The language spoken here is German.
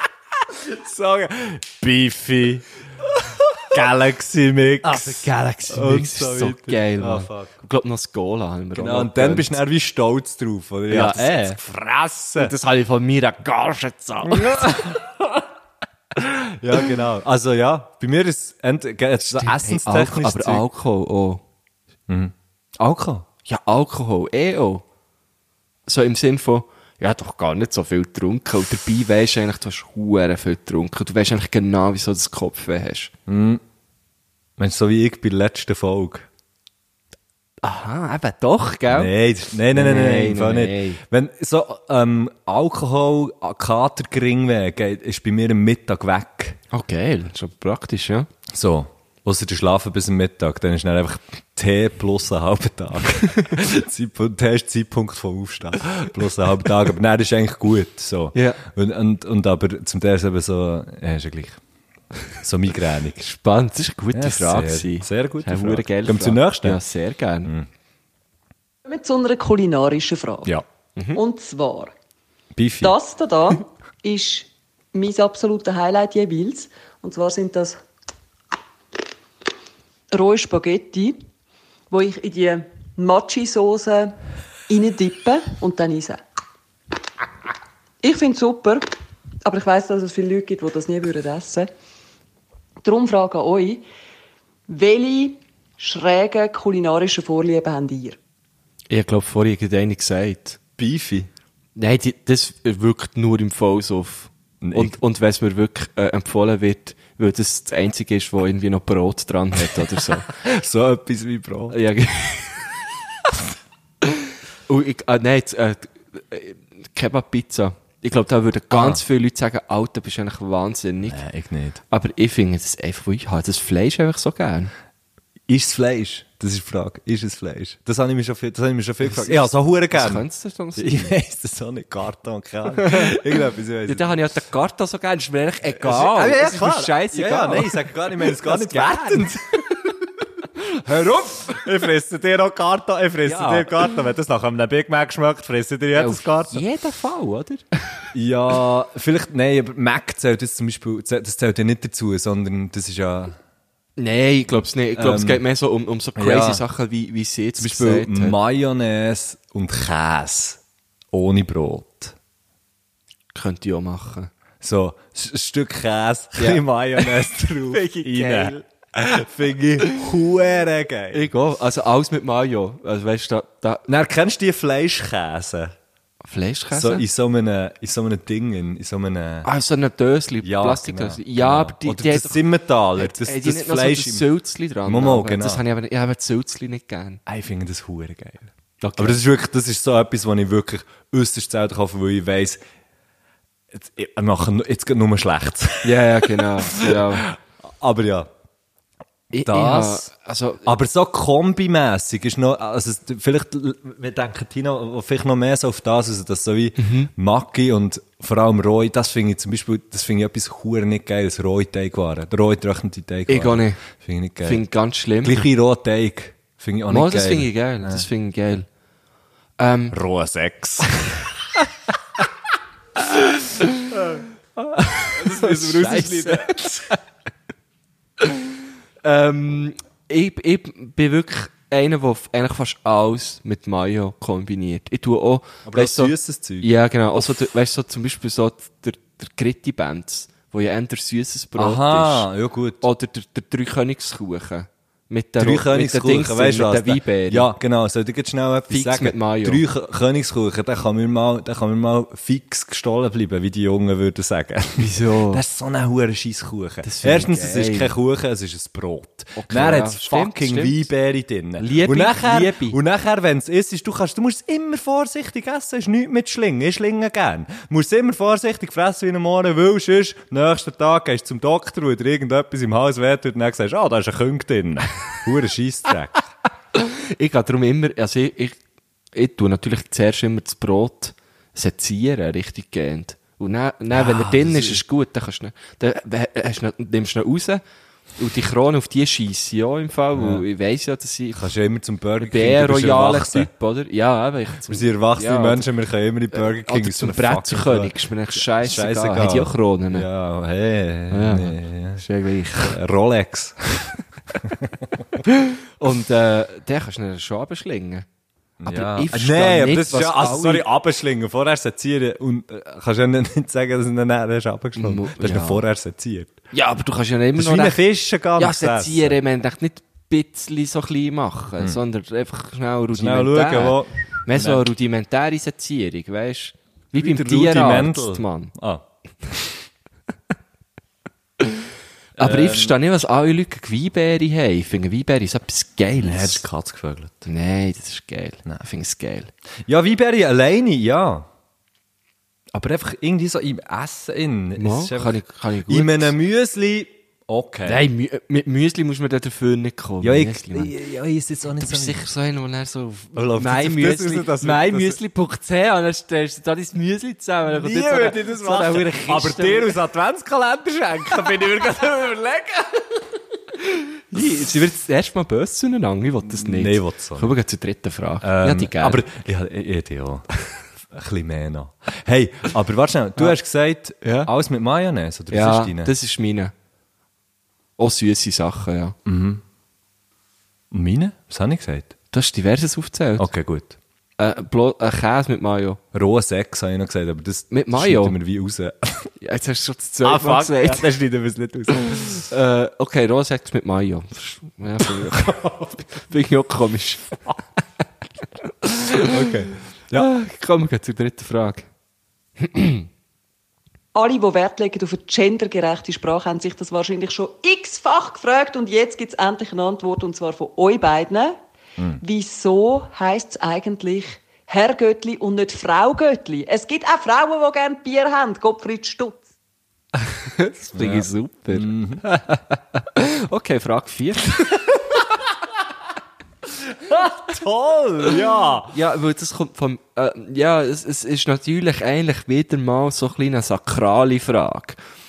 Sagen, Beefy. Galaxy Mix. Ah, Galaxy Und Mix so ist so weiter. geil, Ah, Mann. fuck. ich glaube, noch das Gola haben wir Ja, und dann bist du dann wie stolz drauf, oder? Ja, das, genau äh. das gefressen. Das habe ich von mir eine Gage gezahlt. Ja, genau. Also ja, bei mir ist es so Alko- essenstechnisch. aber Alkohol auch. Alkohol. Ja, Alkohol, eh auch. So im Sinn von, ja, doch gar nicht so viel getrunken. Und dabei weisst du eigentlich, du hast huere viel getrunken. Du weisst eigentlich genau, wieso du das Kopfweh hast. Mensch, so wie ich bei der letzten Folge. Aha, eben doch, gell? Nein, das- nein, nein, nein, nein, Nein, nein, im Fall nein, nicht. Wenn so ähm, Alkohol, Kater gering weg, ist bei mir am Mittag weg. Oh, geil. Schon praktisch, ja. So. Ausser die schlafen bis am Mittag, dann ist dann einfach Tee plus einen halben Tag. Zeitpunkt, Tee ist Zeitpunkt vom Aufstehen. Plus einen halben Tag. Aber dann ist eigentlich gut, so. Ja. Und, und, und aber zum Teil ist eben so, ja, ist ja gleich. So migränig. Spannend, das ist eine gute Ja, Frage. sehr- gewesen. sehr gute Das ist Frage. eine verdammt geile Gehen wir zum Frage. nächsten? Mhm. Ja, sehr gerne. Kommen wir zu einer kulinarischen Frage. Ja. Und zwar, Bifi. das da, da ist mein absolutes Highlight jeweils. Und zwar sind das rohe Spaghetti, wo ich in die Machi-Soße dippe und dann esse. Ich finde es super, aber ich weiß, dass es viele Leute gibt, die das nie würden essen würden. Darum frage ich euch, welche schrägen kulinarischen Vorlieben habt ihr? Ich glaube, vorhin hat einer gesagt. Bifi. Nein, die, das wirkt nur im Falls auf. Nein. Und, und wenn es mir wirklich äh, empfohlen wird, weil das das Einzige ist, wo irgendwie noch Brot dran hat oder so. So etwas wie Brot. ja. ge- Und ich, äh, nein, jetzt, äh, äh, Kebab-Pizza. Ich glaube, da Ah. würden ganz viele Leute sagen, Alter, bist du eigentlich wahnsinnig. Nein, ich nicht. Aber ich finde das einfach, ich habe das Fleisch einfach so gern. Ist es Fleisch? Das ist die Frage. Ist es Fleisch? Das habe ich mir schon viel, das habe ich mir schon viel gefragt. Ja, so hure Das gerne. könntest du doch sein. Ähm, Ich weiss das auch nicht. Karton, keine Ahnung. Irgendetwas, ich weiss Ja, es dann habe ich halt den Karton so gern, ist mir eigentlich Ah, egal. ja, ja, das ist mir klar. scheißegal. Ja, ja, nein, ich sage gar nicht, ich meine es gar Das nicht gern. wertend. Hör auf! Ich fresse dir auch Karton, ich fresse Ja. dir Karton. Wenn das nach einem Big Mac schmeckt, fresse dir Ja, jedes auf Karton. jeden Fall, oder? Ja, vielleicht, nein, aber Mac zählt jetzt zum Beispiel, das zählt ja nicht dazu, sondern das ist ja... Nein, ich glaube es nicht. Ich glaube, es Ähm, geht mehr so um, um so crazy ja. Sachen, wie, wie sie jetzt Zum Beispiel gesagt hat. Mayonnaise und Käse ohne Brot. Könnte ich auch machen. So, ein Stück Käse, ein bisschen Mayonnaise drauf. rein. Finde ich hure geil. Ich auch. Also alles mit Mayo. Also weißt du, da, da Dann kennst du die Fleischkäse? Fleischkäse? So, in, so einem, in so einem Ding, in, in so einem... genau. ah, so eine Dösli, Plastikdösli. Ja, aber die, Oder die das Simmentaler, das, Ey, das, die nicht noch Fleisch... so das im- Sülzli dran. Momo, aber genau. Das habe ich aber, ich habe das Sülzli nicht gern. Ah, ich finde das hure geil. Aber das ist wirklich, das ist so etwas, was ich wirklich äußerst selten kaufe, weil ich weiss, jetzt, ich mache nu- jetzt geht nur Schlechtes. Ja, ja, genau. genau. Aber ja. Ich, Das- Ah, Ich, habe- also, Aber so kombimässig ist noch, also es- vielleicht, wir denken Tina vielleicht noch mehr so auf das, also das so wie Mhm. Maggi und vor allem Roy, das finde ich zum Beispiel, das finde ich etwas hure nicht geil, das rohe Teigwaren, der rohe getrocknete Teigwaren. Ich auch nicht. Finde ich nicht geil. finde ganz schlimm. Gleich wie roher Teig, finde ich auch Mal, nicht das geil. finde ich geil. Das finde ich geil. Rohe Sex. das Scheisse. ähm, ich, ich bin wirklich einer, der eigentlich fast alles mit Mayo kombiniert. Ich tue auch... Aber auch weißt du, süßes Zeug. Ja, genau. Also, du, weißt du, so zum Beispiel so der, der Gritti-Benz, wo ja eher süßes Brot Aha, ja gut. ist. Oder der, der Dreikönigskuchen. Mit der Drei Ro- mit den Königskuchen, Dings drin, weißt du was? Mit den Weinbeeren. Ja, genau, soll ich jetzt schnell etwas Fix sagen? mit Mayo. Drei Kö- Königskuchen, der kann mir mal, der kann mir mal fix gestohlen bleiben, wie die Jungen würden sagen. Wieso? Das ist so ein hoher Scheisskuchen. Das finde ich Erstens, es ist geil. kein Kuchen, es ist ein Brot. Okay, dann ja, hat es stimmt, fucking stimmt. Weinbeere drin. Liebe, und nachher, Liebe. Und nachher, wenn es ist, ist, du kannst, du musst es immer vorsichtig essen, ist nichts mit Schlingen, ich schlinge gern. Du musst es immer vorsichtig fressen, wie du morgen willst, sonst, nächsten Tag gehst du zum Doktor, weil dir irgendetwas im Hals wehtut und dann sagst du, ah, da ist ein Küng drin. Hoher Scheissdreck. Ich gehe darum immer, also ich, ich, ich tue natürlich zuerst immer das Brot sezieren, richtig gehend. Und dann, dann wenn er drin ist, ist es gut, dann, kannst du, ihn- dann, äh, hast du, ihn- nimmst du ihn raus und die Krone auf die scheisse ja im Fall, weil ich weiss ja, dass ich Kannst du ja immer zum Burger King, du bist royaler erwachsen. Typ, oder? Ja, eben. Ich, Wir sind erwachsene Ja, oder- Menschen, wir können immer in Burger King Oder aus so zum einer fucking Brettkönig, ist mir echt scheissegal. Hat ja auch Kronen. Ja. Ja, hey, Ja. nee, ja. Ist ja gleich. Rolex. Und äh, den kannst du dann schon abschlingen. Aber Ja. ich Ah, verstehe Nein, aber nicht, das ist was ja, also, alle- Ah, sorry, abschlingen, vorher sezieren und äh, kannst ja nicht nicht sagen, dass du ihn dann hast abgeschlungen. Mu- das ist ja. ja. vorher seziert. Ja, aber du kannst ja immer Das noch... ist wie ein recht- Fisch, gar Ja, nicht zu essen. sezieren, man denkt nicht ein bisschen so klein machen, sondern einfach schnell rudimentär. Hm. schauen, wo- Mehr so eine rudimentäre Sezierung, weißt du? Wie, beim der Rudi Tierarzt, Mendel. Mann. Ah, Aber ich verstehe nicht, was alle Leute gegen Weinbeere haben. Ich finde, Weinbeere ist etwas Er hat die Geiles. Katze gevögelt. Nein, das ist geil. Ich finde es geil. Ja, Weinbeere alleine, ja. Aber einfach irgendwie so im Essen. In, Ja, Es ist einfach- kann ich- kann ich gut. In einem Müsli, okay. Nein, Mü- mit Müsli muss man da dafür nicht kommen. ja, ich, Müsli, Mann. ja, ich sitze auch nicht Du bist so. sicher so einer, wo er so auf Oh, läuft jetzt auf das raus, dass wir- meinmüsli.ch und dann stellst du da dein Müsli zusammen. Dann kommt jetzt so eine- so eine verdammte Kiste. Aber dir aus Adventskalender schenken, bin ich mir gerade überlegen. Nein, Sie wird das erste Mal böse zueinander. Ich will das nicht. Nein, ich will es auch Ähm, Kommen wir gleich zur dritten Frage. ja, die gerne. Aber ja, ich, ich die auch. Ein bisschen mehr noch. Hey, aber warte schnell, du hast gesagt, Ja. alles mit Mayonnaise, oder was ja, ist deine? das ist meine. Auch süße Sachen, ja. Hm. Meine? Was habe ich gesagt? Du hast diverses aufgezählt. Okay, gut. Äh, blo- äh, Käse mit Mayo. Rohe Sex habe ich noch gesagt, aber das, Mit das Mayo? Ah, schneiden wir wie raus. Ja, jetzt hast du schon das Ah, zweite Mal Ja, gesagt. dann schneiden wir es nicht raus. Äh, okay, Rosex mit Mayo. Ja, finde ich auch- finde ich auch komisch. okay. Ja. Ah, Kommen wir gleich zur dritten Frage. Alle, die Wert legen auf eine gendergerechte Sprache, haben sich das wahrscheinlich schon x-fach gefragt und jetzt gibt es endlich eine Antwort und zwar von euch beiden. Wieso heisst es eigentlich Herr Göttli und nicht Frau Göttli? Es gibt auch Frauen, die gerne Bier haben. Gottfried Stutz. Das finde ich super. okay, Frage 4. Toll, ja. Oh, Ja, weil das kommt vom, äh, ja, es, es ist natürlich eigentlich wieder mal so ein kleine sakrale Frage.